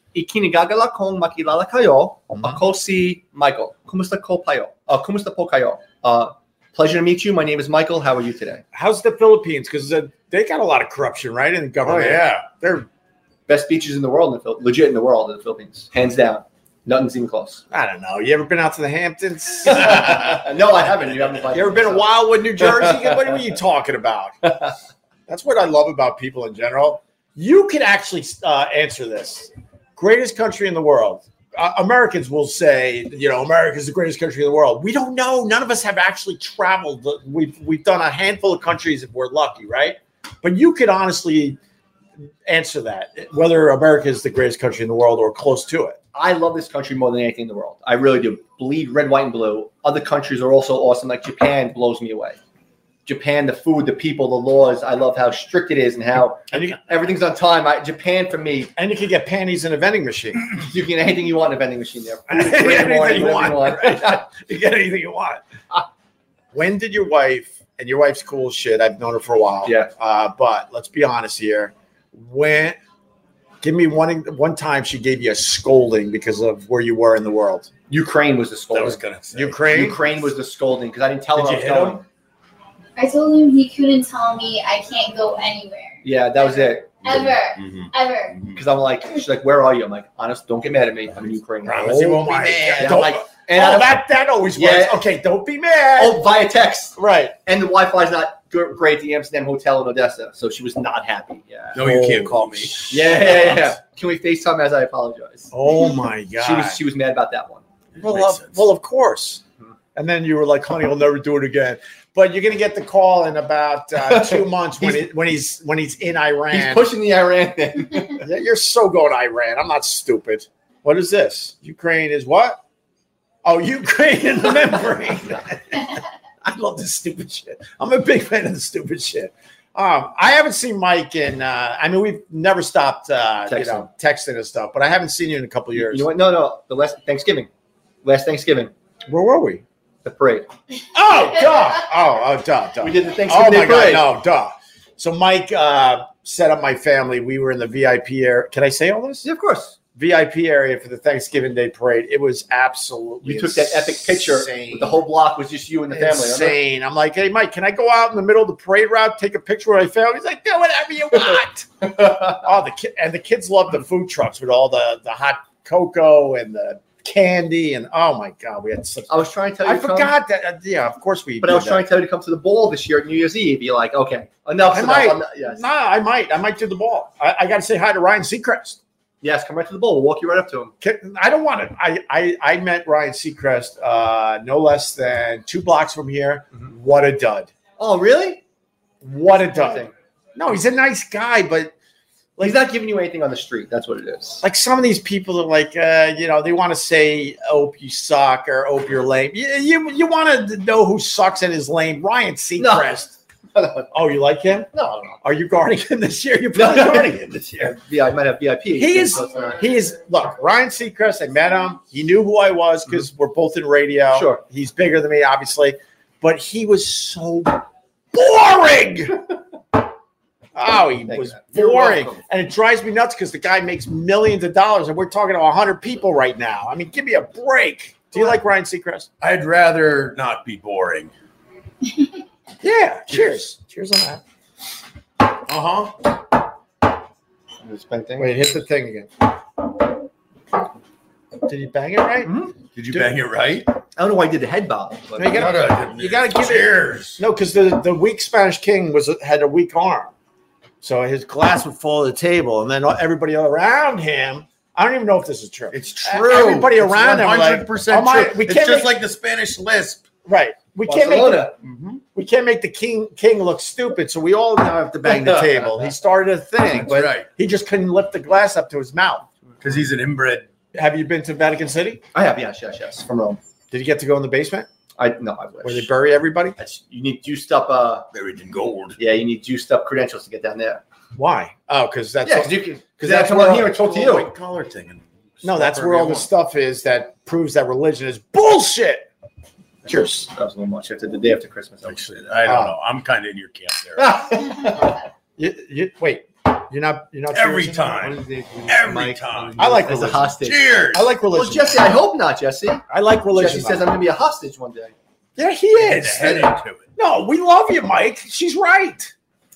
ikinigagala kong makilala kayo. Mhm. Ako si Michael. Kumusta ko payo? Uh, kumusta po kayo? Uh, pleasure to meet you. My name is Michael. How are you today? How's the Philippines? Because they got a lot of corruption, right? In the Oh government. yeah. They're Best beaches in the world in the Phil- legit in the world in the Philippines, hands down. Nothing's even close. I don't know. You ever been out to the Hamptons? no, you I haven't. You haven't. invited ever me, been to so- Wildwood, New Jersey? what are you talking about? That's what I love about people in general. You can actually uh, answer this. Greatest country in the world. Uh, Americans will say, you know, America is the greatest country in the world. We don't know. None of us have actually traveled. The- We've we've done a handful of countries if we're lucky, right? But you could honestly answer that whether America is the greatest country in the world or close to it. I love this country more than anything in the world. I really do. Bleed red, white, and blue. Other countries are also awesome. Like Japan blows me away. Japan, the food, the people, the laws. I love how strict it is and how And you everything's on time. I, Japan for me, and you can get panties in a vending machine. you can get anything you want in a vending machine there. Food, Anything great morning, you whatever want, you want. you get anything you want. when did your wife and your wife's cool as shit? I've known her for a while. Yeah. Uh, but let's be honest here. When give me one one time she gave you a scolding because of where you were in the world. Ukraine was the That scolding. was gonna say. Ukraine. Ukraine was the scolding because I didn't tell Did her you I was hit going. him? I told him he couldn't tell me I can't go anywhere. Yeah, that was it. Ever. Mhm. Ever. Mhm. Because I'm like, she's like, where are you? I'm like, honest, don't get mad at me. I'm in Ukraine. Promise you won't be mad. And I'm Don't- like, and oh, I'm like, that that always Yeah. works. Okay, don't be mad. oh, via text. Right. and the Wi-Fi is not gr- great at the Amsterdam hotel in Odessa, so she was not happy. Yeah, No, you can't call me. yeah, yeah, yeah. yeah. Can we FaceTime as I apologize? Oh my god. She was she was mad about that one. Well, Makes of, sense. well, of course. Hmm. And then you were like, "Honey, I'll never do it again." But you're gonna get the call in about uh, two months when He's- it, when he's when he's in Iran. He's pushing the Iran thing. Yeah, You're so going Iran. I'm not stupid. What is this? Ukraine is what? Oh, Ukraine in the membrane. I love this stupid shit. I'm a big fan of the stupid shit. Um, I haven't seen Mike in. Uh, I mean, we've never stopped, uh, you Texting. know, texting and stuff. But I haven't seen you in a couple years. You know what? No, no. The last Thanksgiving, last Thanksgiving, Where were we? the parade. Oh, duh. Oh, oh, duh, duh. We did the Thanksgiving Oh Day my parade. god, no, duh. So Mike uh, set up my family. We were in the VIP area. Can I say all this? Yeah, of course. VIP area for the Thanksgiving Day parade. It was absolutely You took that epic picture. insane. The whole block was just you and the family. remember? Insane. I'm like, hey Mike, can I go out in the middle of the parade route, take a picture with my family? He's like, do whatever you want. oh, the kid and the kids love the food trucks with all the the hot cocoa and the candy and oh my god, we had such. I was trying to tell you. I to come, forgot that. uh, yeah, of course we. but I did was that. trying to tell you to come to the ball this year at New Year's Eve. You're like, okay, enough. I might. yes. No, I might. I might do the ball. I, I got to say hi to Ryan Seacrest. yes, come right to the ball. We'll walk you right up to him. Can- I don't want to. I, I I met Ryan Seacrest uh, no less than two blocks from here. Mhm. What a dud! Oh, really? What a dud! No, he's a nice guy, but Like, he's not giving you anything on the street. That's what it is. like some of these people are like, uh, you know, they want to say, "Oh, you suck," or "Oh, you're lame." You you, you want to know who sucks and is lame? Ryan Seacrest. no, Oh, you like him? no, Are you guarding him this year? You're probably No. guarding him this year. no. Yeah, I might have VIP. He is- So it's not- He is look, Ryan Seacrest. I met him. He knew who I was because we're both in radio. Mm-hmm. Sure. he's bigger than me, obviously, but he was so boring. oh, he Thank was you. You're boring, welcome. and it drives me nuts because the guy makes millions of dollars, and we're talking to hundred people right now. I mean, give me a break. Do you like Ryan Seacrest? I'd rather not be boring. Yeah. Cheers. Cheers on that. Uh huh. Wait, hit the thing again. Did he bang it right? Did you Dude. bang it right? I don't know why I did the head bob. But No, you gotta- you gotta give it- Cheers. No, because the, the weak Spanish king was had a weak arm, so his glass would fall to the table, and then everybody around him. I don't even know if this is true. It's E- true. Everybody around him, One like, hundred oh percent my- true. we it's can't just make- like the Spanish lisp. right. We can't make the, Barcelona. we can't make the king king look stupid, so we all now have to bang the table. He started a thing, That's but right. he just couldn't lift the glass up to his mouth. Because he's an inbred. Have you been to Vatican City? I have, yes, yes, yes, from Rome. Did you get to go in the basement? I no, I where they wish. bury everybody. That's, you need juiced up. Uh, Buried in gold. yeah, you need juiced up credentials to get down there. Why? Oh, because that's yeah, because you can. Because that's that's come out where- here and talk to you. White collar thing. and no, slap that's where wherever all you the want. stuff is that proves that religion is bullshit. Cheers. That was a little much. After the day after Christmas, I was- Actually, I don't Ah. know. I'm kind of in your camp there. Ah! You, you, wait, you're not. You're not. Every serious? time. Every time. I like As a religion. hostage. Cheers. I like Well, religion. Jesse, I hope not, Jesse. I like religion. Jesse says I'm going to be a hostage one day. yeah, he Get the is. head into it. No, we love you, Mike. She's right.